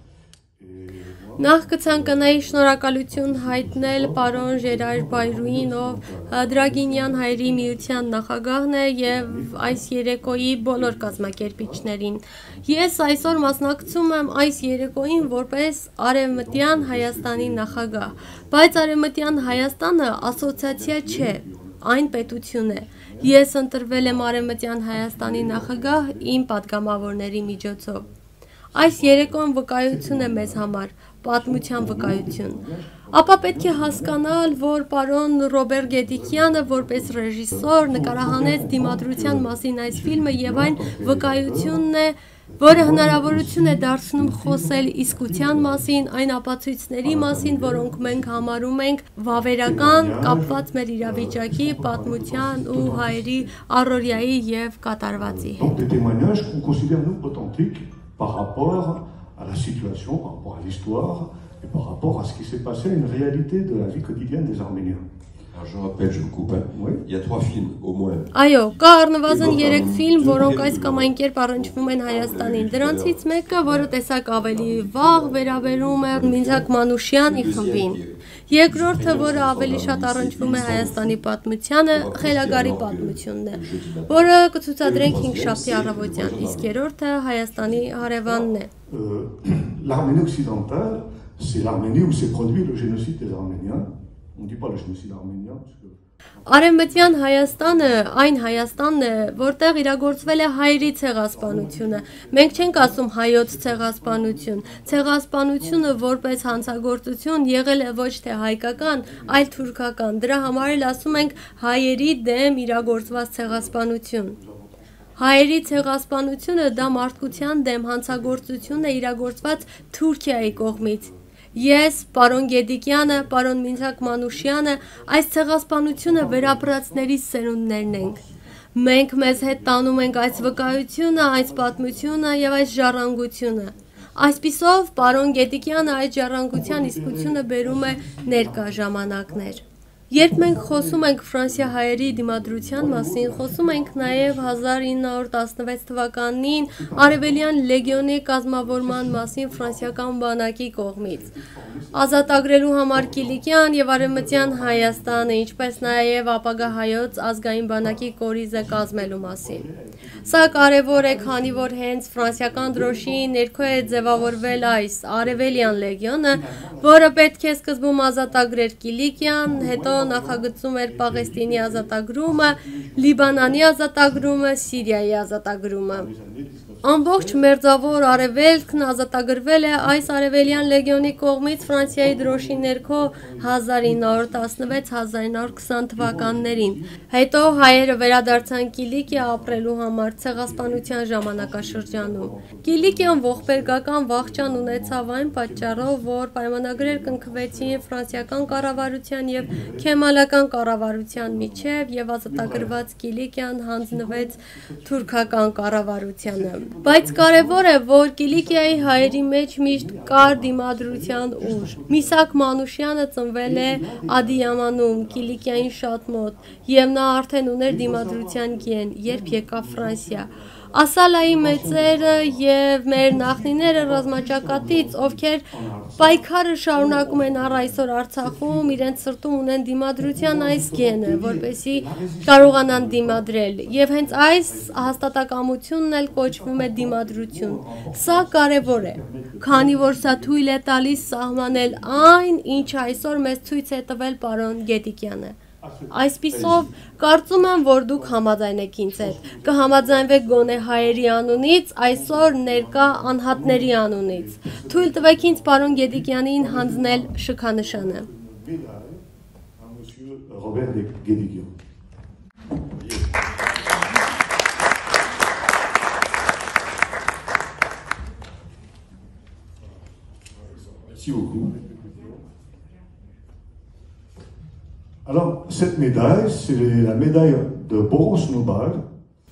Նախ կցանկանայի շնորհակալություն հայտնել պարոն Ժերար Բայրուին, ով Դրագինյան հայերի միության նախագահն է եւ այս երեկոյի բոլոր կազմակերպիչներին։ Ես այսօր մասնակցում եմ այս երեկոյին որպես Արևմտյան Հայաստանի նախագահ, բայց Արևմտյան Հայաստանը ասոցիացիա չէ, այն պետություն է։ Ես ընտրվել եմ Արևմտյան Հայաստանի նախագահ իմ падգամավորների միջոցով։ Այս երեկոն վկայություն է մեզ համար, պատմության վկայություն։ Ապա պետք է հասկանալ, որ պարոն Ռոբերտ Գետիկյանը որպես ռեժիսոր նկարահանեց դիմադրության մասին այս ֆիլմը եւ այն վկայությունն է, որը հնարավորություն է դարձնում խոսել իսկության մասին, այն ապացույցների մասին, որոնք մենք համարում ենք վավերական, կապված մեր իրավիճակի, պատմության ու հայերի առօրյայի եւ կատարվածի հետ։ Par rapport à la situation, par rapport à l'histoire et par rapport à ce qui s'est passé, une réalité de la vie quotidienne des Arméniens. Alors je rappelle, je vous coupe, hein. Oui. il y a trois films au moins. Այո, կա առնվազն 3 ֆիլմ, որոնք այս կամ այն կերպ առնչվում են Հայաստանին։ Դրանցից մեկը, որը տեսակ ավելի վաղ, վերաբերում է Մինզակ Մանուշյանի խմբին։ Երկրորդը, որը ավելի շատ առնչվում է Հայաստանի պատմությանը, Խելագարի պատմությունն է, որը կցուցադրենք 5 շաբթի առավոտյան, իսկ երրորդը Հայաստանի հարևանն է։ L'Arménie occidentale, c'est l'Arménie où s'est produit le génocide des Arméniens. On dit pas le génocide arménien, parce que Արևմտյան Հայաստանը այն Հայաստանն է, որտեղ իրագործվել է հայերի ցեղասպանությունը։ Մենք չենք ասում հայոց ցեղասպանություն։ Ցեղասպանությունը որպես հանցագործություն եղել է ոչ թե հայկական, այլ թուրքական։ Դրա համար էլ ասում ենք հայերի դեմ իրագործված ցեղասպանություն։ Հայերի ցեղասպանությունը դա մարդկության դեմ հանցագործություն է իրագործված Թուրքիայի կողմից։ Ես, պարոն Գեդիկյանը, պարոն Մինցակ Մանուշյանը այս ցեղասպանությունը վերապրածների սերունդներն ենք։ Մենք մեզ հետ տանում ենք այս վկայությունը, այս պատմությունը եւ այս ժառանգությունը։ Այսպիսով, պարոն Գետիկյանը այս ժառանգության իսկությունը բերում է ներկա ժամանակներ։ Երբ մենք խոսում ենք Ֆրանսիա հայերի դիմադրության մասին, խոսում ենք նաև 1916 թվականին Արևելյան լեգիոնի կազմավորման մասին ֆրանսիական բանակի կողմից։ Ազատագրելու համար Կիլիկյան եւ Արևմտյան Հայաստանը, ինչպես նաև ապագա հայոց ազգային բանակի կորիզը կազմելու մասին։ Սա կարևոր է, քանի որ հենց ֆրանսիական դրոշի ներքո է ձևավորվել այս Արևելյան լեգիոնը, որը պետք է սկզբում ազատագրեր Կիլիկյան, հետո նախագծում էր Պաղեստինի ազատագրումը, Լիբանանի ազատագրումը, Սիրիայի ազատագրումը։ Ամբողջ մերձավոր արևելքն ազատագրվել է այս արևելյան լեգիոնի կողմից Ֆրանսիայի դրոշի ներքո 1916-1920 թվականներին։ Հետո հայերը վերադարձան Կիլիկիա ապրելու համար ցեղասպանության ժամանակաշրջանում։ Կիլիկիան ողբերգական վախճան ունեցավ այն պատճառով, որ պայմանագրեր կնքվեցին ֆրանսիական կառավարության եւ քեմալական կառավարության միջև եւ ազատագրված Կիլիկիան հանձնվեց թուրքական կառավարությանը։ Բայց կարևոր է, որ Կիլիկիայի հայերի մեջ միշտ կար դիմադրության ուժ։ Միսակ Մանուշյանը ծնվել է Ադիյամանում, Կիլիկիային շատ մոտ, եւ նա արդեն ուներ դիմադրության գեն, երբ եկավ Ֆրանսիա։ Ասալայի մեծերը եւ մեր նախնիները ռազմաճակատից, ովքեր պայքարը շարունակում են առ այսօր Արցախում, իրենց սրտում ունեն դիմադրության այս գենը, որպեսի կարողանան դիմադրել։ Եվ հենց այս հաստատակամությունն էլ կոչվում է դիմադրություն։ Սա կարևոր է, քանի որ սա թույլ է տալիս սահմանել այն, ինչ այսօր մեզ ցույց է տվել պարոն Գետիկյանը։ Այսպիսով, կարծում եմ, որ դուք համաձայնեք ինձ հետ։ Կհամաձայնվեք գոնե հայերի անունից, այսօր ներկա անհատների անունից։ Թույլ տվեք ինձ պարոն Գեդիկյանին հանձնել շքանշանը։. Robert Guédiguian. Merci beaucoup. Alors, cette médaille, c'est la médaille de Boros Nobal,